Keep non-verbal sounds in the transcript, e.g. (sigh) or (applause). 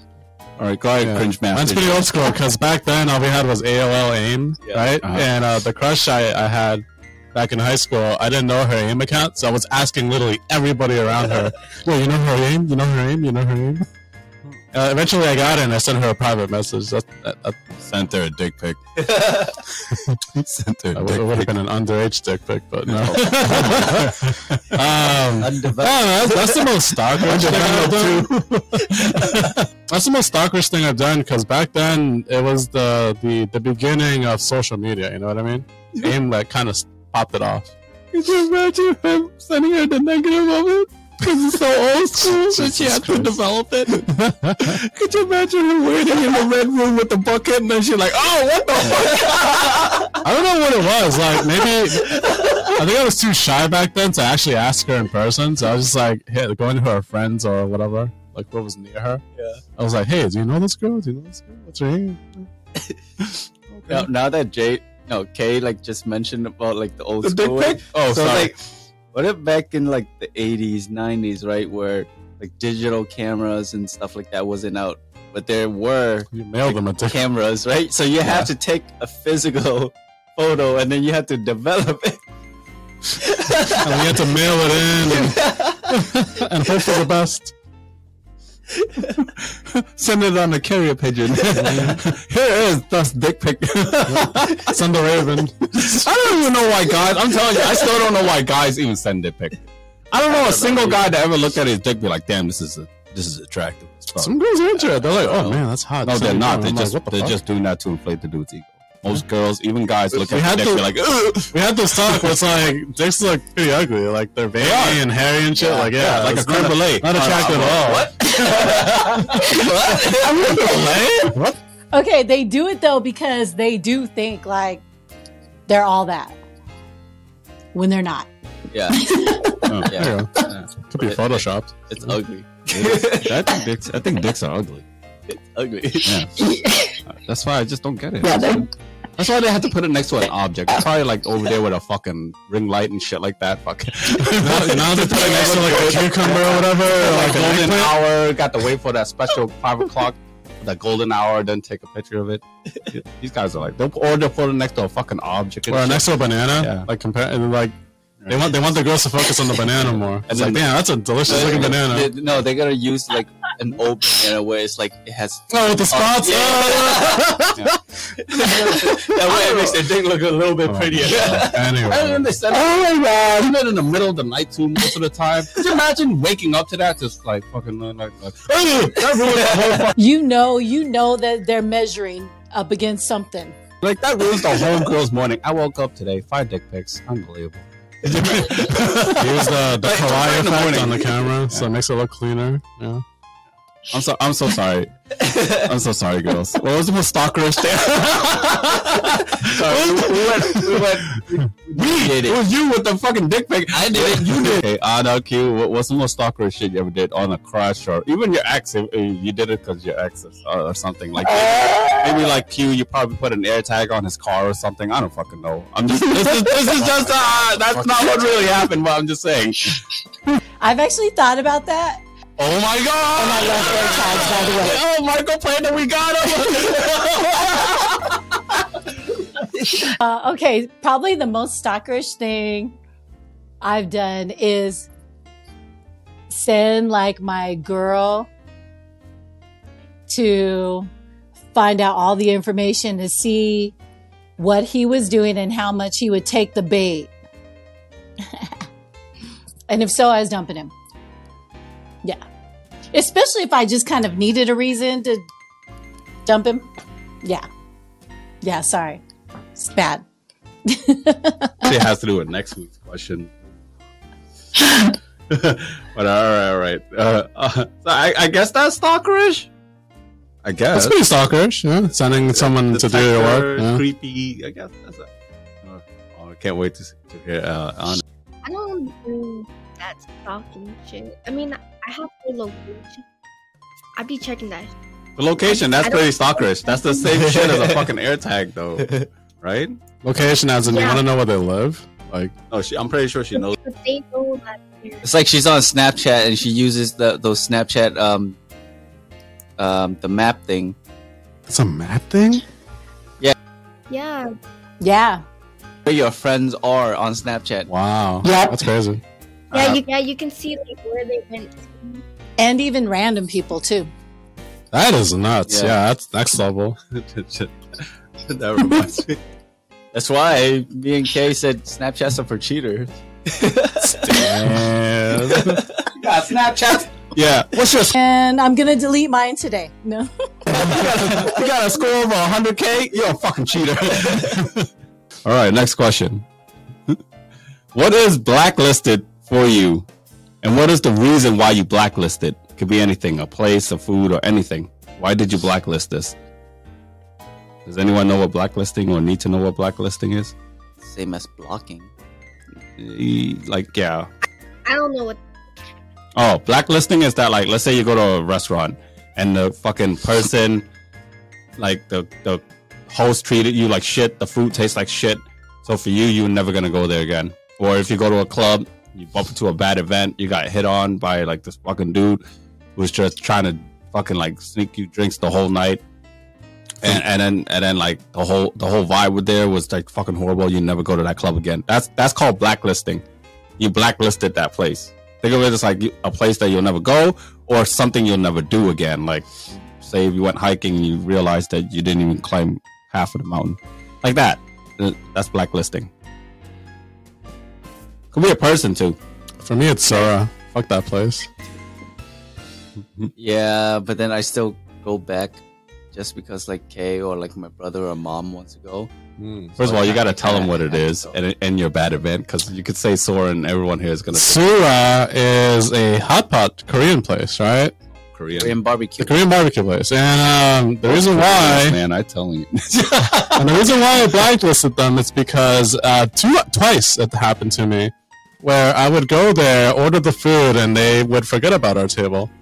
All right, go ahead, Yeah. cringe man. Mine's pretty old school because back then all we had was AOL AIM, Yeah. right? Uh-huh. And uh, the crush I, I had back in high school, I didn't know her AIM account, so I was asking literally everybody (laughs) around her, "Well, you know her AIM? You know her AIM? You know her AIM?" Uh, eventually, I got it and I sent her a private message. That, that, that, Sent her a dick (laughs) pic. Sent her a would, it would have dick pic. been an underage dick pic, (laughs) but no. (laughs) (laughs) um, (laughs) Undeveloped. Yeah, that's, that's the (laughs) most stalkerish thing I've done. (laughs) that's the most stalkerish thing I've done because back then it was the, the the beginning of social media. You know what (laughs) I mean? AIM like kind of popped it off. Could you imagine him sending her the negative of it? Because it's so old (laughs) school that she had to develop (laughs) it. Could you imagine her waiting in the red room with the bucket and then she's like, oh, what the (laughs) fuck? I don't know what it was. Like maybe I think I was too shy back then to actually ask her in person. So I was just like, hey, going to her friends or whatever. Like what was near her. Yeah. I was like, hey, do you know this girl? Do you know this girl? What's her name? Now, now that Jay, no, Kay, like just mentioned about like the old the dick school. pic? Oh, so sorry. like, what if back in like the eighties, nineties, right, where like digital cameras and stuff like that wasn't out, but there were You mailed them a dick. cameras, right? So you have to take a physical photo and then you have to develop it. and we had to mail it in and, and hope for the best. Send it on a carrier (laughs) pigeon. Here is thus dick pic. (laughs) I Send the Raven. don't even know why guys. I'm telling you, I still don't know why guys even send dick pic. I don't know a single guy that ever looked at his dick be like, damn, this is a, this is attractive. as fuck." Some girls are into it. They're like, oh man, that's hot. No, Send they're it not. down. They're I'm like, just what the they're fuck? just doing that to inflate the dude's ego. Most girls, even guys, look We at had the dick. to- They're like, Ugh! We had this (laughs) talk where it's like dicks look pretty ugly. Like they're veiny are. and hairy and shit. like yeah, like a it's not creme brulee. Not attractive at all. (laughs) (laughs) What? what? Okay, they do it though because they do think like they're all that when they're not. (laughs) Yeah, Oh, Yeah. there you go. Yeah. Could be photoshopped. it's ugly, I think dicks. I think dicks are ugly. ugly. That's why I just don't get it. Yeah, they're, That's why they had to put it next (laughs) to an object. It's probably like over there with a fucking ring light and shit like that. Fuck. (laughs) (laughs) Now, now they're putting next to like a cucumber or whatever, or like like an golden eggplant. hour. Got to wait for that special five o'clock. The golden hour, then take a picture of it. These guys are like, they'll, or they'll put it next to a fucking object. and Or shit. next to a banana. Yeah. Like compare and like they want they want the girls to focus on the banana more. It's like, then- damn, that's a delicious looking banana. They- no, they gotta use like an old banana where it's like it has. oh, with the spots. yeah. that way it makes their dick look a little bit prettier. (laughs) Oh, I don't anyway. understand. Oh my god! Isn't that in the middle of the night too most of the time? Could you imagine waking up to that? Just like fucking like, like, like "Ugh, that ruined the whole fuck- You know, you know that they're measuring up against something. like that ruins the whole girl's morning. I woke up today, five dick pics, unbelievable. Here's the the Like, Kawhi in the effect morning. on the camera, so it makes it look cleaner. Yeah. I'm so I'm so sorry. I'm so sorry, girls. (laughs) What was the most stalkerish thing? sorry, we, we went. We went. (laughs) We, did it. (laughs) was you with the fucking dick pic. I did it. You did. Okay, uh, now Q, what, what's the most stalkerish shit you ever did on a crush or even your ex? If, if you did it because your ex is- or, or something like. Maybe like Q, you probably put an air tag on his car or something. I don't fucking know. I'm just. This is, this is just. Uh, that's not what really happened. But I'm just saying. I've actually thought about that. Oh my god! Oh my left air tags, by the Oh, way. Michael Planet, we got (laughs) him! Uh, okay, probably the most stalkerish thing I've done is send like my girl to find out all the information to see what he was doing and how much he would take the bait. (laughs) and if so, I was dumping him. Yeah. Especially if I just kind of needed a reason to dump him. Yeah. Yeah, sorry. It's bad. it has to do with next week's question. (laughs) but all right, all right. Uh, uh, so I, I guess that's stalkerish. I guess That's pretty stalkerish, yeah. Sending someone to do your work. Detector, yeah. Creepy. I guess that's it. Uh, oh, I can't wait to, see- to hear. Uh, on. I don't do that stalking shit. I mean, I have the location. I be checking that. The location. That's I don't- pretty stalkerish. That's the same shit as a fucking air tag, though, (laughs) right? Location as in you Yeah. wanna know where they live? Like Oh, she, I'm pretty sure she knows. But they know that they're It's like she's on Snapchat and she uses the those Snapchat um um the map thing. it's a map (laughs) thing? yeah. Yeah. Where your friends are on Snapchat. Wow. Yep. That's crazy. Yeah, Uh, you yeah, you can see like where they went. to. And even random people too. That is nuts. Yeah. Yeah, that's next level. (laughs) that (laughs) reminds me. That's why me and Kay said Snapchat's up for cheaters. Damn. Snapchat. Yeah, what's your And I'm gonna delete mine today. No. (laughs) you got a score over 100k? You're a fucking cheater. (laughs) All right, next question. What is blacklisted for you? And what is the reason why you blacklisted? Could be anything, a place, a food, or anything. Why did you blacklist this? Does anyone know what blacklisting or need to know what blacklisting is? Same as blocking. E- Like, yeah. I don't know what. Oh, blacklisting is that like let's say you go to a restaurant and the fucking person like the the host treated you like shit, the food tastes like shit. So for you you're never gonna go there again. Or if you go to a club, you bump into a bad event, you got hit on by like this fucking dude who's just trying to fucking like sneak you drinks the whole night. And, and then and then like the whole the whole vibe with there was like fucking horrible. You never go to that club again. That's that's called blacklisting. You blacklisted that place. Think of it as like a place that you'll never go or something you'll never do again. Like, say if you went hiking and you realized that you didn't even climb half of the mountain, like that. Uh, That's blacklisting. Could be a person too. For me it's Sora. Fuck that place. Yeah, but then I still go back just because like Kay or like my brother or mom wants to go. First of all, you got to tell them what it is and, and your bad event because you could say sore and everyone here is going to say Sura is a hot pot Korean place, right? Korean. Korean barbecue. The Korean barbecue place. And um, the reason why Man, I'm telling you. And the reason why I blacklisted them is because uh, two, twice it happened to me where I would go there, order the food, and they would forget about our table.